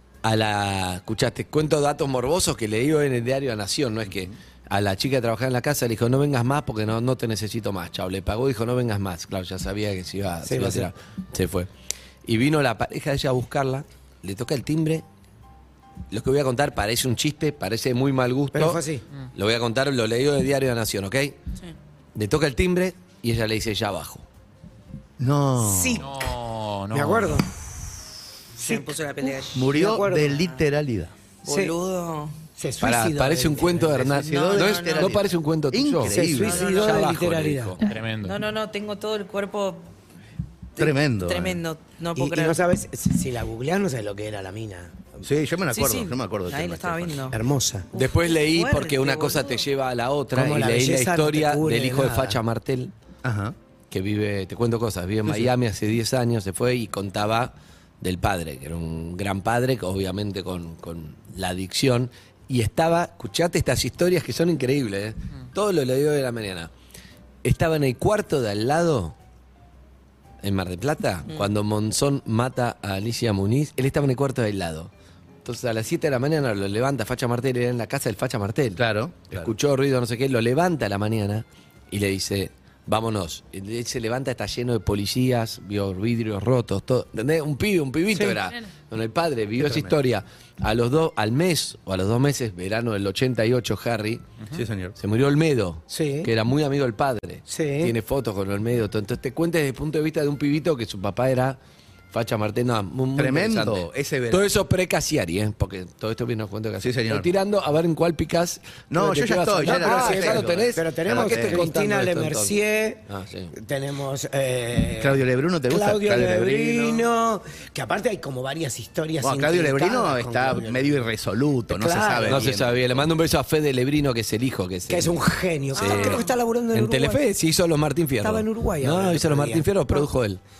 A la. Escuchaste, cuento datos morbosos que leí hoy en el diario La Nación, no es que. A la chica que trabajaba en la casa le dijo, no vengas más porque no, no te necesito más. Chao, le pagó, dijo, no vengas más. Claro, ya sabía que se iba, se iba a tirar. Se fue. Y vino la pareja de ella a buscarla, le toca el timbre. Lo que voy a contar parece un chiste, parece muy mal gusto. Pero fue así. Mm. Lo voy a contar, lo leí en el diario La Nación, ¿ok? Le toca el timbre y ella le dice, ya abajo. No. Sí, No, no. me acuerdo. Se me puso la pelea. Me Murió acuerdo. de literalidad. Sí. Boludo. Se Pará, suicidó. parece un de- cuento de Hernán. suicidó No, de no es- literalidad. no parece un cuento tuyo. Increíble. Se suicidó Ya de abajo, le literalidad. dijo. Tremendo. No, no, no, tengo todo el cuerpo Tremendo. eh. tremendo. No Y, puedo y creer. no sabes, si si la googleás no sabes lo que era la mina. eh. Sí, yo me la Sí, acuerdo, sí. yo me acuerdo. de Ahí Telma lo estaba Estefan. viendo. Hermosa. Después leí, fuerte, porque una cosa boludo. te lleva a la otra, Cómo y la leí la belleza no te historia cubre del de hijo de nada. Facha Martel, Ajá. que vive, te cuento cosas, vive en Miami hace 10 años, se fue y contaba del padre, que era un gran padre, que obviamente con, con la adicción, y estaba, escuchate estas historias que son increíbles, ¿eh? todo lo leí hoy de la mañana. Estaba en el cuarto de al lado, en Mar del Plata, cuando Monzón mata a Alicia Muniz, él estaba en el cuarto de al lado. Entonces a las 7 de la mañana lo levanta Facha Martel, era en la casa del Facha Martel. Claro, claro. Escuchó ruido, no sé qué, lo levanta a la mañana y le dice, vámonos. Él se levanta, está lleno de policías, vio vidrios rotos, todo. ¿Entendés? Un pibe, un pibito era. Con el padre, vivió esa historia. A los dos, al mes o a los dos meses, verano del 88, Harry, Sí, señor. se murió Olmedo, Sí. que era muy amigo del padre. Sí. Tiene fotos con Olmedo. todo. Entonces te cuenta desde el punto de vista de un pibito que su papá era Facha Martín. No, muy, muy Tremendo, interesante. ese verano. Todo eso pre-Casiari, ¿eh? porque todo esto viene a cuento de Casiari. Sí, señor. Estoy tirando a ver en cuál picás. No, Porque yo ya te vas estoy, a- ya No, lo ah, sé, ya lo lo tenés. Pero ¿Para tenemos qué estoy Cristina contando Le esto, entonces? Mercier, Ah, sí. tenemos... eh, Claudio Lebruno, ¿te gusta? Claudio, Claudio Lebrino. Lebrino. Que aparte hay como varias historias Bueno, Claudio intrincadas Lebrino con está Claudio medio irresoluto, no se Claro. sabe. No bien. se sabía. Le mando un beso a Fede Lebrino, que es el hijo. Que es, Que el- es un genio. Ah, creo que está laburando en, En Uruguay. Telefe, sí, hizo los Martín Fierro. Estaba en Uruguay No, ahora, el hizo otro los día. Eh, Martín Fierro, produjo él.